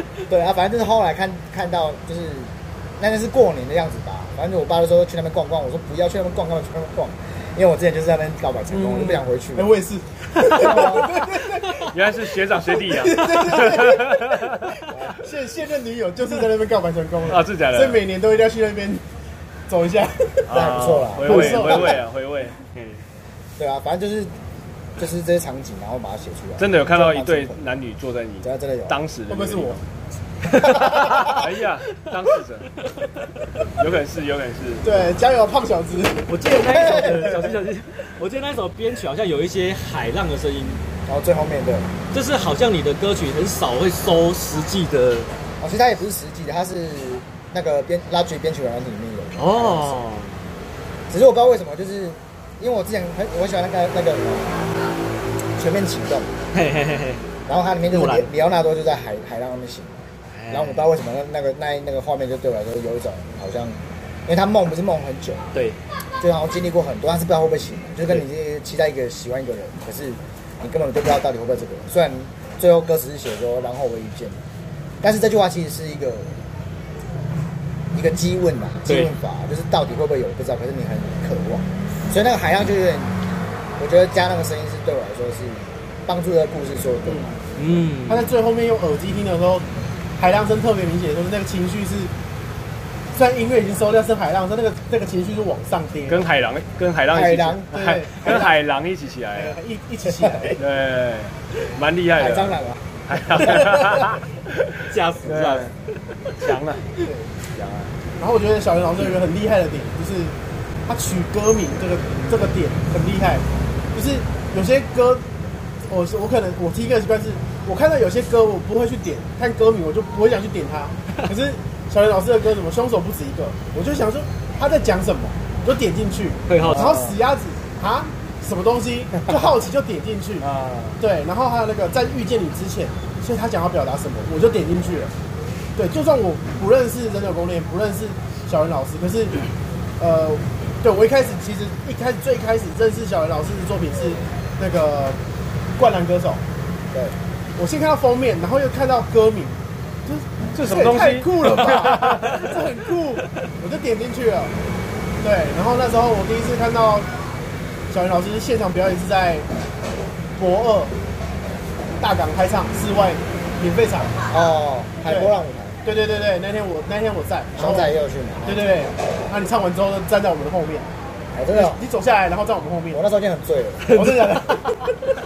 对啊，反正就是后来看看到就是那天是过年的样子吧，反正我爸就说去那边逛逛，我说不要去那边逛，干嘛去那边逛？因为我之前就是在那边告白成功，我就不想回去哎，。嗯我 也是， 原来是学长学弟啊，现现任女友就是在那边告白成功 了啊是假的 所以每年都一定要去那边走一下。那还不错啦啊回味不错回味啊回 味，嗯对啊，反正就是就是这些场景，然后把它写出来。真的有看到一对就蛮成功的男女坐在你真的真的有当时的 会不会是我？那个地方？ 哎呀，当事者，有可能是有可能是，对，加油，胖小子！ 我记得那一首的小心小心，我记得那一首编曲好像有一些海浪的声音，然后最后面对，哦就是好像你的歌曲很少会收实际的哦，其实它也不是实际的，它是那个编拉曲编曲软体里面有。哦，只是我不知道为什么，就是因为我之前很我很喜欢那个那个什么全面启动，嘿嘿嘿嘿，然后它里面就是诺里兰里奥纳多就在海海浪上面行，然后我不知道为什么那那个那一那个画面就对我来说有一种好像，因为他梦不是梦很久，对，就好像经历过很多，但是不知道会不会醒，就跟你期待一个喜欢一个人，可是你根本就不知道到底会不会这个人。虽然最后歌词是写说“然后我遇见你”，但是这句话其实是一个一个激问嘛，啊激对问法就是到底会不会有不知道，可是你很渴望。所以那个海浪就有点，我觉得加那个声音是对我来说是帮助这个故事说的对白嗯他在最后面用耳机听的时候，海浪声特别明显，就是那个情绪是，虽然音乐已经收掉，是海浪声，那个那个情绪是往上跌，跟海狼跟海浪一起海狼对海跟海狼一起起来啊，哎一一起起来。对，蛮厉害海的蟑啊，螂啊，海狼， 吓死吓死，对强了，强啊，然后我觉得小袁老师有一个很厉害的点，就是他取歌名这个这个点很厉害，就是有些歌，我是我可能我听歌的习惯是，我看到有些歌我不会去点，看歌名我就不会想去点它。可是小袁老师的歌什么凶手不止一个，我就想说他在讲什么，我就点进去，会好奇然后死鸭子啊什么东西，就好奇就点进去。啊，对，然后还有那个在遇见你之前，所以他想要表达什么，我就点进去了。对，就算我不认识人有攻略，不认识小袁老师，可是，呃，对我一开始其实一开始最开始认识小袁老师的作品是那个《灌篮歌手》，对，我先看到封面，然后又看到歌名，这这什么东也西？太酷了吧！这很酷，我就点进去了。对，然后那时候我第一次看到小云老师现场表演是在博二大港开唱室外免费场。哦，海波浪舞台，对对对对，那天我那天我在，然后熊仔也有去嘛，对对对，那你唱完之后站在我们的后面，哦，真的哦，你走下来，然后站我们后面 我，那时候已经很醉了， 我真的假的